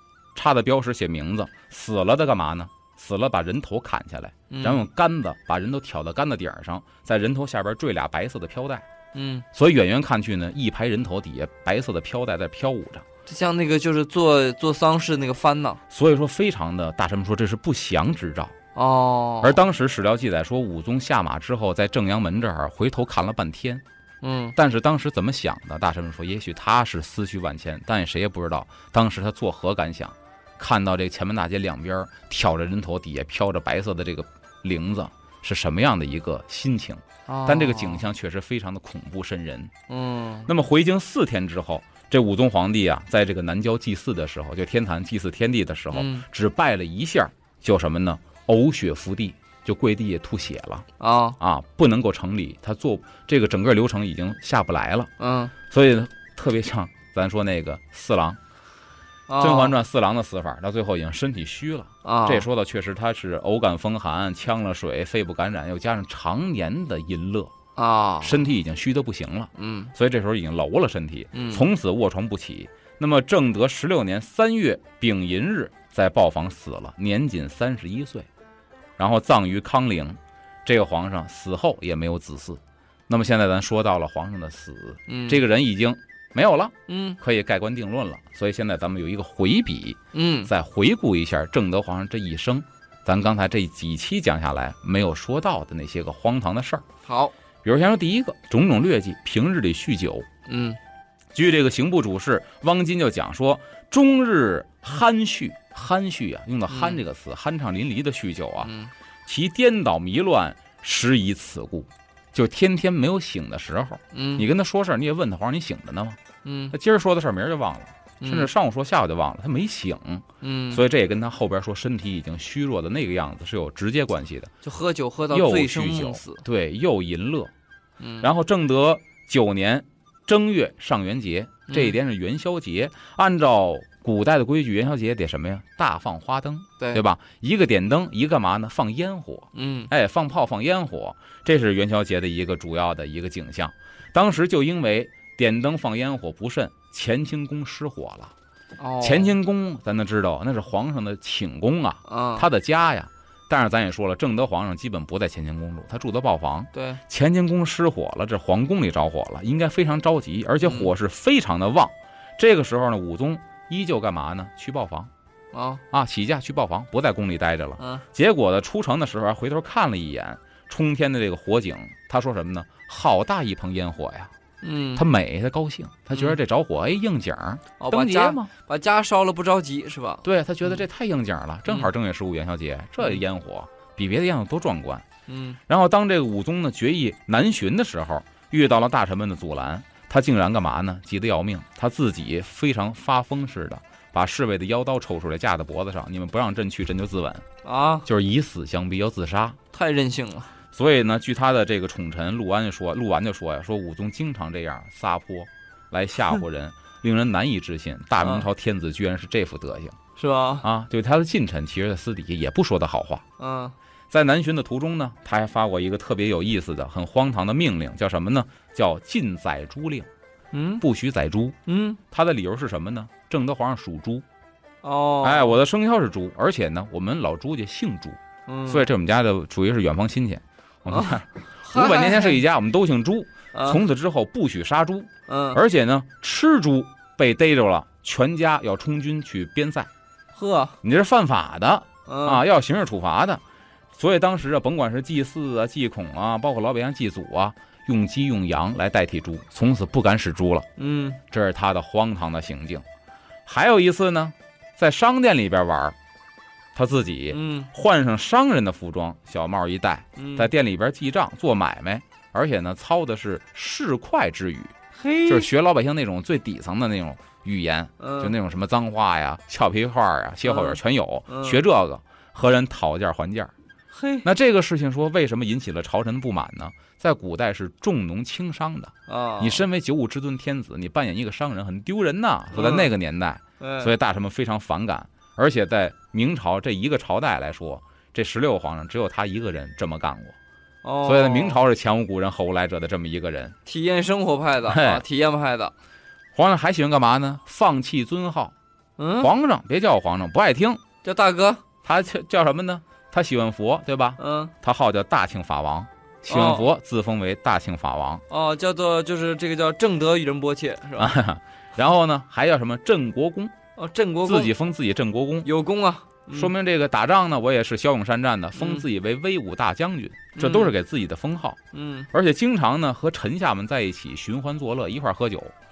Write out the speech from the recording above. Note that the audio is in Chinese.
插的标识写名字，死了的干嘛呢？死了把人头砍下来，嗯，然后用杆子把人都挑到杆子顶上，在人头下边缀俩白色的飘带。嗯，所以远远看去呢，一排人头底下白色的飘带在飘舞着。就像那个就是做做丧事那个幡呐。所以说，非常的大臣们说这是不祥之兆。哦，而当时史料记载说，武宗下马之后，在正阳门这儿回头看了半天，嗯但是当时怎么想的？大臣们说，也许他是思绪万千，但谁也不知道当时他作何感想。看到这前门大街两边挑着人头，底下飘着白色的这个绫子，是什么样的一个心情？哦但这个景，象确实非常的恐怖瘆人。嗯那么回京四天之后，这武宗皇帝啊，在这个南郊祭祀的时候，就天坛祭祀天地的时候，嗯只拜了一下，就什么呢？呕血伏地，就跪地吐血了啊，啊，不能够成礼，他做这个整个流程已经下不来了，嗯，所以呢特别像咱说那个四郎《 《甄嬛传》四郎的死法，到最后已经身体虚了。哦啊，这说的确实他是偶感风寒、呛了水、肺部感染，又加上常年的淫乐，啊，身体已经虚的不行了，嗯所以这时候已经楼了身体，嗯，从此卧床不起。那么正德十六年三月丙寅日，在豹房死了，年仅三十一岁，然后葬于康陵。这个皇上死后也没有子嗣。那么现在咱说到了皇上的死，嗯这个人已经没有了，嗯可以盖棺定论了。所以现在咱们有一个回笔，嗯再回顾一下正德皇上这一生。咱刚才这几期讲下来没有说到的那些个荒唐的事儿，好，比如先说第一个，种种劣迹，平日里酗酒，嗯据这个刑部主事汪金就讲说，终日酣酗，酣酗啊，用到“酣”这个词，酣畅淋漓的酗酒啊，嗯其颠倒迷乱，实以此故。就天天没有醒的时候，嗯，你跟他说事儿，你也问他皇上你醒着呢吗？嗯他今儿说的事儿，明儿就忘了，甚至嗯上午说，下午就忘了，他没醒，嗯，所以这也跟他后边说身体已经虚弱的那个样子是有直接关系的。就喝酒喝到又醉生酗酒梦死，对，又淫乐，嗯，然后正德九年正月上元节，嗯这一天是元宵节。按照古代的规矩，元宵节得什么呀？大放花灯，对对吧？一个点灯，一个干嘛呢？放烟火，嗯哎，放炮，放烟火，这是元宵节的一个主要的一个景象。当时就因为点灯放烟火不慎，乾清宫失火了。哦，乾清宫咱都知道，那是皇上的寝宫啊，啊，他的家呀。但是咱也说了，正德皇上基本不在乾清宫住，他住的豹房。对，乾清宫失火了，这皇宫里着火了，应该非常着急，而且嗯火势非常的旺。这个时候呢，武宗依旧干嘛呢？去豹房啊啊，起驾去豹房，不在宫里待着了。嗯结果呢，出城的时候还回头看了一眼冲天的这个火警，他说什么呢？好大一捧烟火呀！嗯，他美，他高兴，他觉得这着火，哎，应景儿，哦把灯节家嗯嘛。把家烧了不着急是吧？对他觉得这太应景儿了，嗯正好正月十五元宵节，这烟火比别的样子多壮观。嗯然后当这个武宗呢决议南巡的时候，遇到了大臣们的阻拦，他竟然干嘛呢？急得要命，他自己非常发疯似的，把侍卫的腰刀抽出来架在脖子上，你们不让朕去，朕就自刎，啊，就是以死相逼，要自杀。太任性了，所以呢，据他的这个宠臣陆安说，陆安就说呀，说武宗经常这样撒泼来吓唬人，令人难以置信。大明朝天子居然是这副德行是吧？啊！对他的近臣，其实在私底下也不说他好话。嗯在南巡的途中呢，他还发过一个特别有意思的、很荒唐的命令，叫什么呢？叫禁宰猪令，嗯不许宰猪。嗯，他的理由是什么呢？正德皇上属猪，哦，哎，我的生肖是猪，而且呢，我们老朱家姓朱，嗯，哦所以这我们家的属于是远房亲戚。我们家嗨 五百年前是一 家，我们都姓朱。啊从此之后不许杀猪，嗯而且呢，吃猪被逮着了，全家要充军去边塞，呵你这是犯法的。嗯啊，要刑事处罚的。所以当时啊，甭管是祭祀啊、祭孔啊，包括老百姓祭祖啊，用鸡用羊来代替猪，从此不敢使猪了。嗯这是他的荒唐的行径。还有一次呢，在商店里边玩儿，他自己嗯换上商人的服装，小帽一戴，嗯，在店里边记账做买卖，而且呢，操的是市侩之语，嘿就是学老百姓那种最底层的那种语言。就就那种什么脏话呀、俏皮话呀、歇后语嗯儿全有嗯，学这个和人讨价还价。嘿那这个事情说为什么引起了朝臣的不满呢？在古代是重农轻商的，啊，你身为九五之尊天子，你扮演一个商人很丢人呐。说在嗯那个年代，哎所以大臣们非常反感，而且在明朝这一个朝代来说。这十六个皇上只有他一个人这么干过，哦，所以呢，明朝是前无古人后无来者的这么一个人。体验生活派的啊，嘿体验派的，皇上还喜欢干嘛呢？放弃尊号，嗯，皇上别叫我皇上，不爱听。叫大哥，他叫叫什么呢？他喜欢佛，对吧？嗯，他号叫大庆法王，喜欢佛，自封为大庆法王。哦，叫做就是这个叫正德与仁波切是啊吧？然后呢，还叫什么镇国公，哦，镇国公自己封自己镇国公，有功啊，嗯说明这个打仗呢，我也是骁勇善战的，嗯封自己为威武大将军，这都是给自己的封号。嗯而且经常呢和臣下们在一起寻欢作乐，一块儿喝酒。